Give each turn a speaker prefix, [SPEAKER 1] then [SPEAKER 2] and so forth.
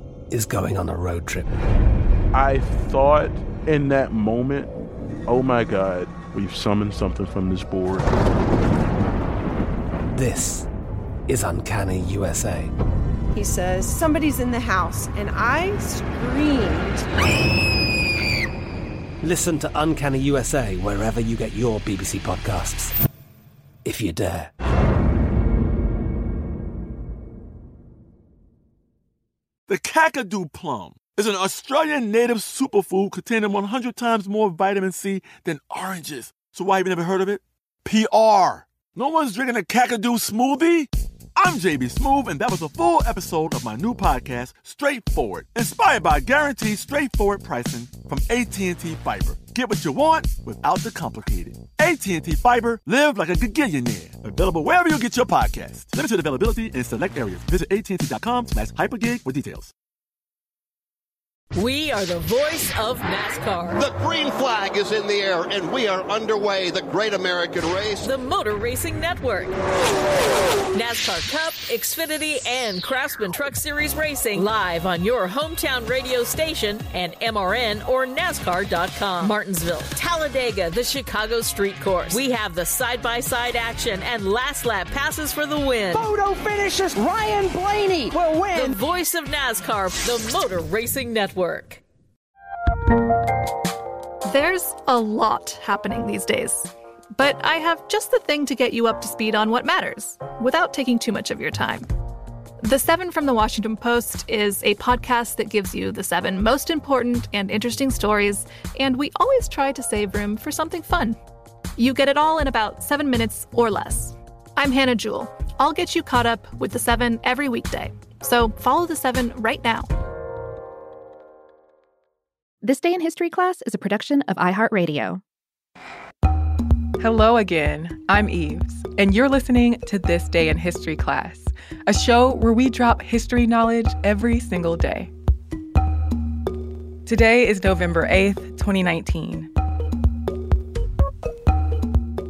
[SPEAKER 1] is going on a road trip.
[SPEAKER 2] I thought in that moment, oh my God, we've summoned something from this board.
[SPEAKER 1] This is Uncanny USA.
[SPEAKER 3] He says, Somebody's in the house, and I screamed.
[SPEAKER 1] Listen to Uncanny USA wherever you get your BBC podcasts, if you dare.
[SPEAKER 4] The Kakadu plum is an Australian native superfood containing 100 times more vitamin C than oranges. So why have you never heard of it? PR. No one's drinking a Kakadu smoothie? I'm JB Smooth, and that was a full episode of my new podcast, Straightforward, inspired by guaranteed straightforward pricing from AT&T Fiber. Get what you want without the complicated. AT&T Fiber, live like a gigillionaire. Available wherever you get your podcast. Limited availability in select areas. Visit AT&T.com slash hypergig for details.
[SPEAKER 5] We are the voice of NASCAR.
[SPEAKER 6] The green flag is in the air, and we are underway. The great American race.
[SPEAKER 5] The Motor Racing Network. NASCAR Cup, Xfinity, and Craftsman Truck Series Racing live on your hometown radio station and MRN or NASCAR.com. Martinsville, Talladega, the Chicago Street Course. We have the side by side action and last lap passes for the win.
[SPEAKER 7] Photo finishes. Ryan Blaney will win.
[SPEAKER 5] The voice of NASCAR, the Motor Racing Network.
[SPEAKER 8] There's a lot happening these days, but I have just the thing to get you up to speed on what matters without taking too much of your time. The Seven from the Washington Post is a podcast that gives you the seven most important and interesting stories, and we always try to save room for something fun. You get it all in about seven minutes or less. I'm Hannah Jewell. I'll get you caught up with the seven every weekday. So follow the seven right now.
[SPEAKER 9] This Day in History class is a production of iHeartRadio.
[SPEAKER 10] Hello again. I'm Eves, and you're listening to This Day in History class, a show where we drop history knowledge every single day. Today is November 8th, 2019.